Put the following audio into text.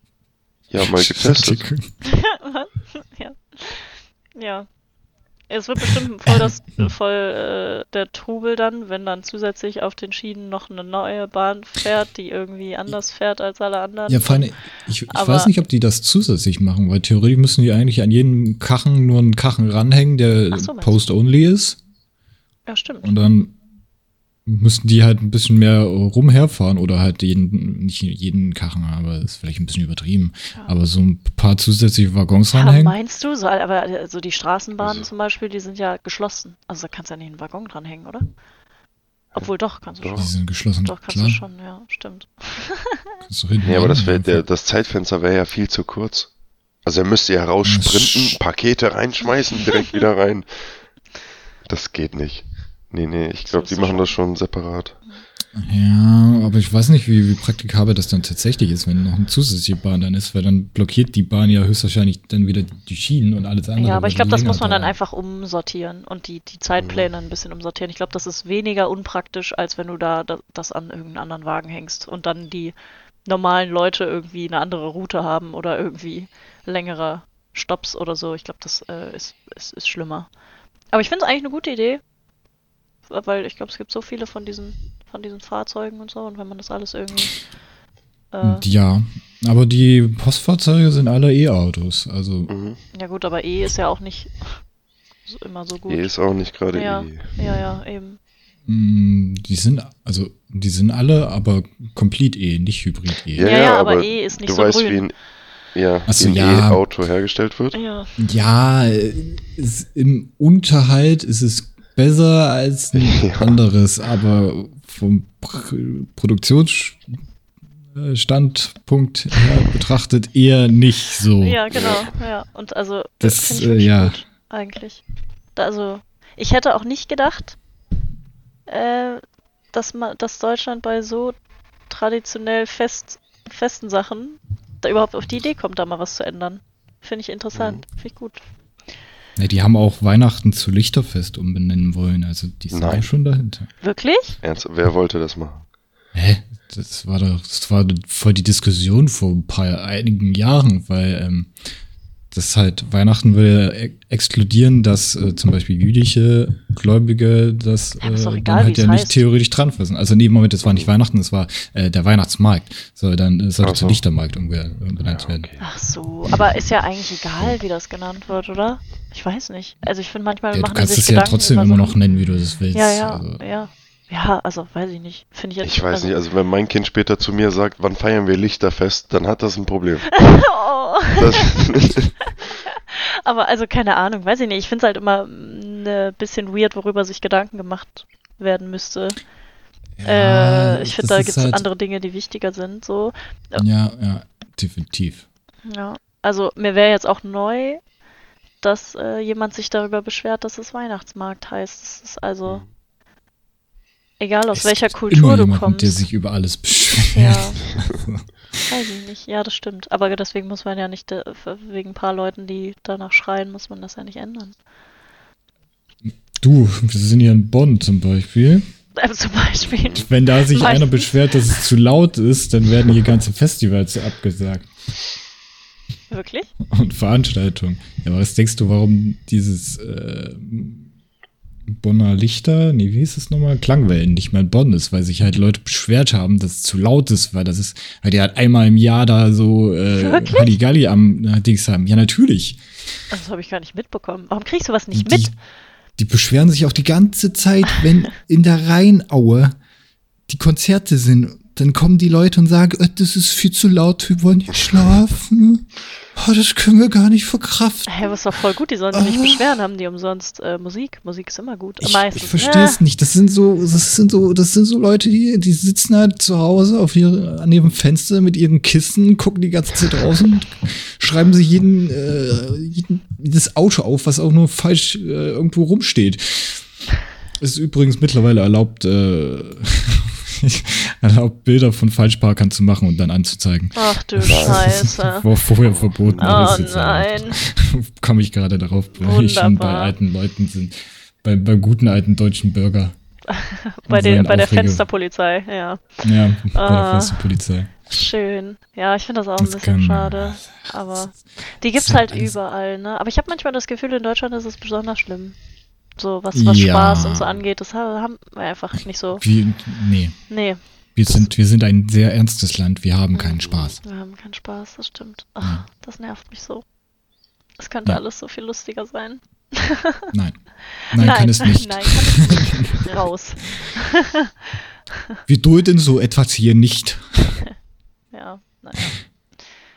ja mal getestet. ja. ja. Es wird bestimmt voll, das, voll äh, der Trubel dann, wenn dann zusätzlich auf den Schienen noch eine neue Bahn fährt, die irgendwie anders fährt als alle anderen. Ja, vor allem, ich, ich weiß nicht, ob die das zusätzlich machen, weil theoretisch müssen die eigentlich an jeden Kachen nur einen Kachen ranhängen, der so? Post-only ist. Ja, stimmt. Und dann müssten die halt ein bisschen mehr rumherfahren oder halt jeden, nicht jeden Kachen, aber das ist vielleicht ein bisschen übertrieben. Aber so ein paar zusätzliche Waggons Ja, ranhängen. meinst du? So, aber also die Straßenbahnen Also- zum Beispiel, die sind ja geschlossen. Also da kannst du ja nicht einen Waggon dranhängen, oder? Obwohl doch, kannst du Doch. Die schon. sind geschlossen, Doch, kannst klar. du schon, ja, stimmt. Kannst du hinten Ja, aber das, wär, der, das Zeitfenster wäre ja viel zu kurz. Also er müsste ja raussprinten, Pakete reinschmeißen, direkt wieder rein. Das geht nicht. Nee, nee, ich glaube, die machen schon. das schon separat. Ja, aber ich weiß nicht, wie, wie praktikabel das dann tatsächlich ist, wenn noch eine zusätzliche Bahn dann ist, weil dann blockiert die Bahn ja höchstwahrscheinlich dann wieder die Schienen und alles andere. Ja, aber ich glaube, das muss man dann dauern. einfach umsortieren und die, die Zeitpläne ein bisschen umsortieren. Ich glaube, das ist weniger unpraktisch, als wenn du da da- das an irgendeinen anderen Wagen hängst und dann die normalen Leute irgendwie eine andere Route haben oder irgendwie längere Stops oder so. Ich glaube, das äh, ist, ist, ist schlimmer. Aber ich finde es eigentlich eine gute Idee, weil ich glaube, es gibt so viele von diesen, von diesen Fahrzeugen und so und wenn man das alles irgendwie äh, Ja, aber die Postfahrzeuge sind alle E-Autos. Also, Mhm. ja gut, aber E ist ja auch nicht immer so gut. Die ist auch nicht gerade ja, E. ja, ja, eben. mh, die sind, also, die sind alle aber complete E, nicht Hybrid E. Ja, ja, aber E ist nicht du so weißt, grün. wie ein, ja, so, wie ein ja. E-Auto hergestellt wird. Ja. Ja, es, im Unterhalt ist es besser als ein Ja. anderes, aber vom Pr Produktionsstandpunkt her betrachtet eher nicht so. Ja, genau, ja. Und also, Das, das finde ich äh, ja. gut, eigentlich. Da, also, ich hätte auch nicht gedacht, äh, dass man, dass Deutschland bei so traditionell fest, festen Sachen da überhaupt auf die Idee kommt, da mal was zu ändern. Finde ich interessant, Mhm. finde ich gut. Ja, die haben auch Weihnachten zu Lichterfest umbenennen wollen, also die sind Nein. auch schon dahinter. Wirklich? Ernst, wer wollte das machen? Hä? Das war doch, das war voll die Diskussion vor ein paar einigen Jahren, weil ähm, das halt Weihnachten würde ja e- exkludieren, dass äh, zum Beispiel jüdische Gläubige das Ja, äh, egal, dann halt es ja nicht heißt. theoretisch dran fassen. Also nee, Moment, das war nicht Weihnachten, das war äh, der Weihnachtsmarkt. So, dann äh, sollte Ach so. zu Lichtermarkt umge- umbenannt Ja, werden. okay. Ach so, aber ist ja eigentlich egal, wie das genannt wird, oder? Ich weiß nicht. Also ich finde manchmal Ja, du machen die kannst es ja Gedanken trotzdem immer so- noch nennen, wie du das willst. Ja, ja, Also, ja. Ja, also weiß ich nicht. Finde ich jetzt. Ich weiß nicht, also wenn mein Kind später zu mir sagt, wann feiern wir Lichterfest, dann hat das ein Problem. oh. Das, Aber also keine Ahnung, weiß ich nicht. Ich finde es halt immer ein bisschen weird, worüber sich Gedanken gemacht werden müsste. ja, äh, ich finde, da gibt es halt- andere Dinge, die wichtiger sind. So. Ja, ja, definitiv. Ja. Also mir wäre jetzt auch neu, dass äh, jemand sich darüber beschwert, dass es Weihnachtsmarkt heißt. Das ist also egal aus Es welcher Kultur du jemanden, kommst. der sich über alles beschwert. Ja. Weiß ich nicht. Ja, das stimmt. Aber deswegen muss man ja nicht, äh, wegen ein paar Leuten, die danach schreien, muss man das ja nicht ändern. Du, wir sind hier in Bonn zum Beispiel. Äh, zum Beispiel. Wenn da sich einer Meistens. beschwert, dass es zu laut ist, dann werden hier ganze Festivals abgesagt Wirklich? und Veranstaltungen. Ja, aber was denkst du, warum dieses äh, Bonner Lichter, nee, wie hieß es nochmal? Klangwellen nicht mehr in Bonn ist, weil sich halt Leute beschwert haben, dass es zu laut ist, weil das ist, weil die halt einmal im Jahr da so äh? Halligalli am äh, Dings haben. Ja, natürlich. Das habe ich gar nicht mitbekommen. Warum kriegst du was nicht die, mit? Die beschweren sich auch die ganze Zeit, wenn in der Rheinaue die Konzerte sind. Dann kommen die Leute und sagen, äh, das ist viel zu laut, wir wollen hier schlafen. Oh, das können wir gar nicht verkraften. Hä, was ist doch voll gut, die sollen sich nicht Ah. beschweren, haben die umsonst äh, Musik. Musik ist immer gut. Ich, Meistens. ich verstehe es nicht. Das sind so, das sind so, das sind so Leute, die, die sitzen halt zu Hause auf ihre, an ihrem Fenster mit ihren Kissen, gucken die ganze Zeit draußen und schreiben sich jeden, äh, jeden, jedes Auto auf, was auch nur falsch äh, irgendwo rumsteht. Es ist übrigens mittlerweile erlaubt, äh, erlaubt Bilder von Falschparkern zu machen und dann anzuzeigen. Ach du Scheiße. War vorher verboten. Oh nein. Komme ich gerade darauf, weil ich schon bei alten Leuten sind. Bei, beim guten alten deutschen Bürger. Bei, den, bei der Fensterpolizei, ja. Ja, bei der Ah. Polizei. Schön. Ja, ich finde das auch ein Das bisschen schade. Aber die gibt's ist halt überall, ne? Aber ich habe manchmal das Gefühl, in Deutschland ist es besonders schlimm. So, was, was Ja. Spaß und so angeht, das ha- haben wir einfach nicht so. Wir, nee, Nee, wir sind, wir sind ein sehr ernstes Land. Wir haben keinen Spaß. wir haben keinen Spaß, das stimmt. Ach, Ja. das nervt mich so. Es könnte Ja. alles so viel lustiger sein. Nein. Nein, kann es nicht. Nein, kann es nicht. Raus. Wir dulden so etwas hier nicht. Ja, naja.